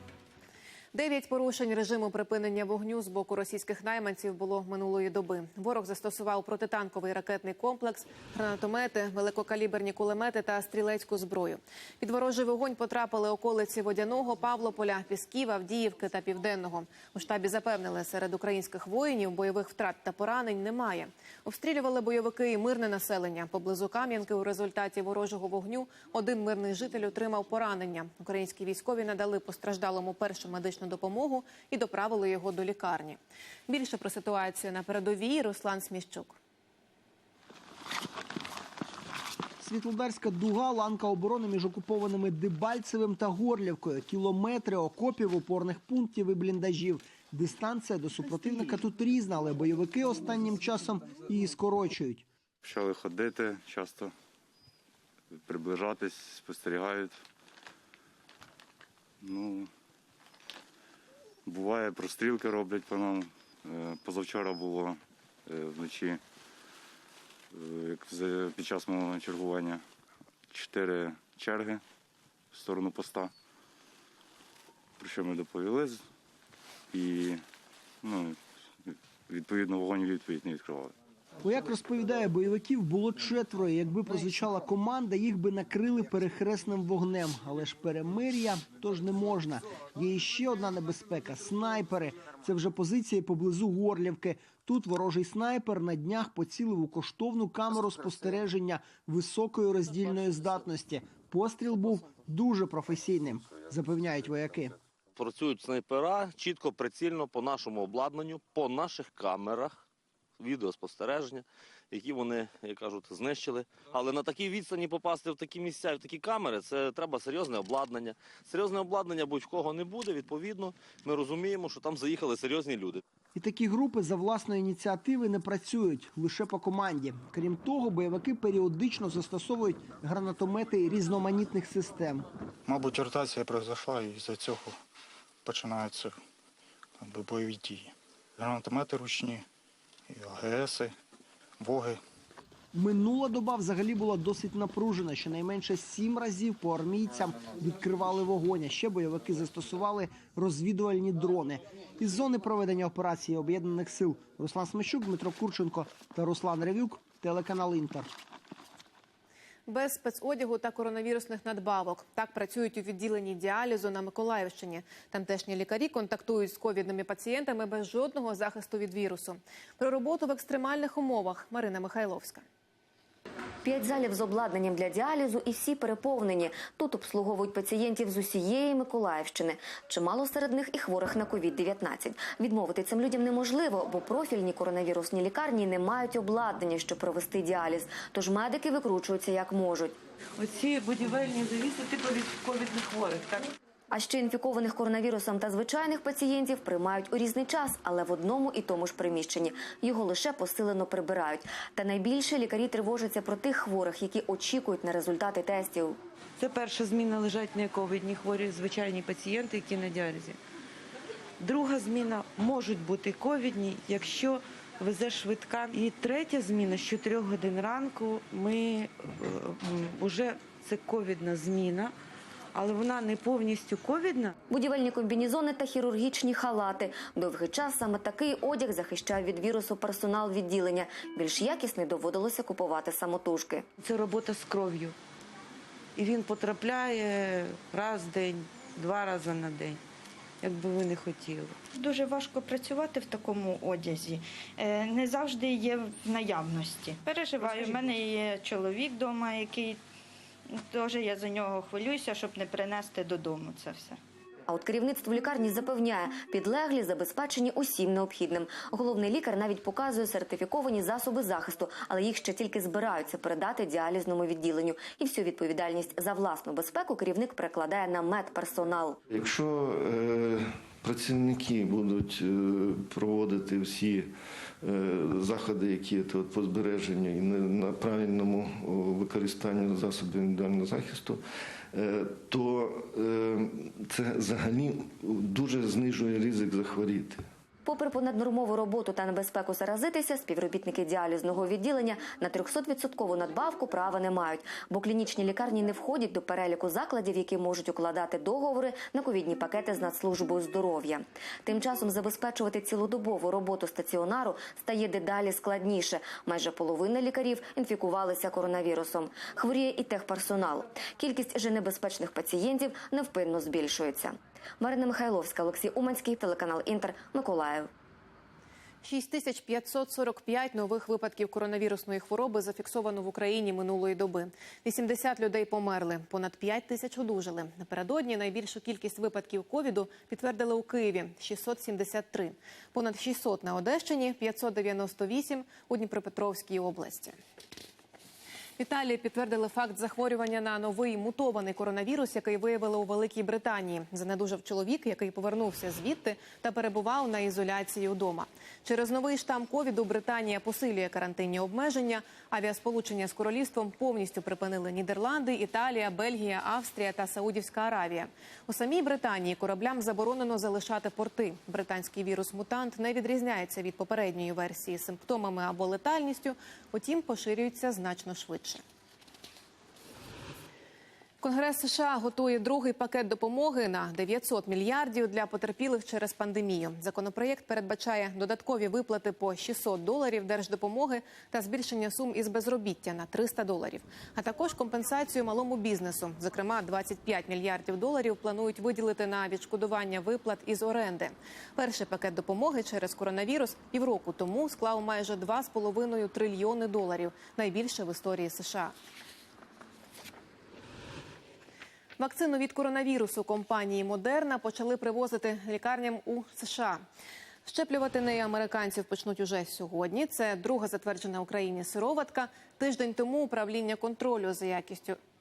Дев'ять порушень режиму припинення вогню з боку російських найманців було минулої доби. Ворог застосував протитанковий ракетний комплекс, гранатомети, великокаліберні кулемети та стрілецьку зброю. Під ворожий вогонь потрапили околиці Водяного, Павлополя, Пісків, Авдіївки та Південного. У штабі запевнили, серед українських воїнів бойових втрат та поранень немає. Обстрілювали бойовики і мирне населення. Поблизу Кам'янки у результаті ворожого вогню один мирний житель отримав поранення. Українські військові надали постраждалому першу медичну допомогу і доправили його до лікарні. Більше про ситуацію на передовій Руслан Сміщук. Світлодарська дуга, ланка оборони між окупованими Дебальцевим та Горлівкою, кілометри окопів, опорних пунктів і бліндажів. Дистанція до супротивника тут різна, але бойовики останнім часом її скорочують. Почали ходити часто, приближатись, спостерігають. Ну, буває, прострілки роблять по нам. Е, Позавчора було е, вночі, е, під час мого чергування, чотири черги в сторону поста. Про що ми доповіли. І ну, відповідно вогонь відповідь не відкривали. Бо як розповідає бойовиків, було четверо. Якби прозвучала команда, їх би накрили перехресним вогнем. Але ж перемир'я тож не можна. Є іще одна небезпека снайпери. Це вже позиції поблизу Горлівки. Тут ворожий снайпер на днях поцілив у коштовну камеру спостереження високої роздільної здатності. Постріл був дуже професійним, запевняють вояки. Працюють снайпера чітко, прицільно по нашому обладнанню, по наших камерах, відеоспостереження, які вони, як кажуть, знищили. Але на такій відстані попасти в такі місця, в такі камери, це треба серйозне обладнання. Серйозне обладнання будь-кого не буде. Відповідно, ми розуміємо, що там заїхали серйозні люди. І такі групи за власної ініціативи не працюють лише по команді. Крім того, бойовики періодично застосовують гранатомети різноманітних систем. Мабуть, ротація произошла і з-за цього починаються бойові дії. Гранатомети ручні, і АГСи, воги. Минула доба взагалі була досить напружена. Щонайменше сім разів по армійцям відкривали вогонь. Ще бойовики застосували розвідувальні дрони. Із зони проведення операції об'єднаних сил Руслан Смещук, Дмитро Курченко та Руслан Ревюк, телеканал Інтер. Без спецодягу та коронавірусних надбавок так працюють у відділенні діалізу на Миколаївщині. Тамтешні лікарі контактують з ковідними пацієнтами без жодного захисту від вірусу. Про роботу в екстремальних умовах Марина Михайловська. П'ять залів з обладнанням для діалізу і всі переповнені. Тут обслуговують пацієнтів з усієї Миколаївщини. Чимало серед них і хворих на COVID-19. Відмовити цим людям неможливо, бо профільні коронавірусні лікарні не мають обладнання, щоб провести діаліз. Тож медики викручуються як можуть. Оці будівельні завіси типу від ковідних хворих, так? А ще інфікованих коронавірусом та звичайних пацієнтів приймають у різний час, але в одному і тому ж приміщенні. Його лише посилено прибирають. Та найбільше лікарі тривожаться про тих хворих, які очікують на результати тестів. Це перша зміна лежать не ковідні хворі, звичайні пацієнти, які на діалізі. Друга зміна можуть бути ковідні, якщо везе швидка. І третя зміна з 4 годин ранку. Ми вже це ковідна зміна, але вона не повністю ковідна. Будівельні комбінізони та хірургічні халати. Довгий час саме такий одяг захищає від вірусу персонал відділення. Більш якісний доводилося купувати самотужки. Це робота з кров'ю. І він потрапляє раз в день, два рази на день, як би ви не хотіли. Дуже важко працювати в такому одязі. Е, Не завжди є в наявності. Переживаю, в мене є чоловік вдома, який теж я за нього хвилююся, щоб не принести додому це все. А от керівництво лікарні запевняє, підлеглі забезпечені усім необхідним. Головний лікар навіть показує сертифіковані засоби захисту, але їх ще тільки збираються передати діалізному відділенню. І всю відповідальність за власну безпеку керівник перекладає на медперсонал. Якщо е, працівники будуть е, проводити всі заходи, які от, по збереженню і на, правильному використанню засобів індивідуального захисту, е, то е, це взагалі дуже знижує ризик захворіти. Попри понаднормову роботу та небезпеку заразитися, співробітники діалізного відділення на 300% надбавку права не мають, бо клінічні лікарні не входять до переліку закладів, які можуть укладати договори на ковідні пакети з Нацслужбою здоров'я. Тим часом забезпечувати цілодобову роботу стаціонару стає дедалі складніше. Майже половина лікарів інфікувалися коронавірусом. Хворіє і техперсонал. Кількість же небезпечних пацієнтів невпинно збільшується. Марина Михайловська, Олексій Уманський, телеканал Інтер, Миколаїв. 6545 нових випадків коронавірусної хвороби зафіксовано в Україні минулої доби. 80 людей померли, понад 5 тисяч одужали. Напередодні найбільшу кількість випадків ковіду підтвердили у Києві – 673. Понад 600 на Одещині, 598 у Дніпропетровській області. В Італії підтвердили факт захворювання на новий мутований коронавірус, який виявили у Великій Британії. Занедужав чоловік, який повернувся звідти та перебував на ізоляції вдома. Через новий штам ковіду Британія посилює карантинні обмеження. Авіасполучення з королівством повністю припинили Нідерланди, Італія, Бельгія, Австрія та Саудівська Аравія. У самій Британії кораблям заборонено залишати порти. Британський вірус-мутант не відрізняється від попередньої версії симптомами або летальністю, утім поширюється значно швидше. Конгрес США готує другий пакет допомоги на 900 мільярдів для потерпілих через пандемію. Законопроєкт передбачає додаткові виплати по 600 доларів держдопомоги та збільшення сум із безробіття на 300 доларів, а також компенсацію малому бізнесу. Зокрема, 25 мільярдів доларів планують виділити на відшкодування виплат із оренди. Перший пакет допомоги через коронавірус півроку тому склав майже 2,5 трильйони доларів, найбільше в історії США. Вакцину від коронавірусу компанії Модерна почали привозити лікарням у США. Щеплювати неї американців почнуть уже сьогодні. Це друга затверджена Україні сироватка. Тиждень тому управління контролю за якістю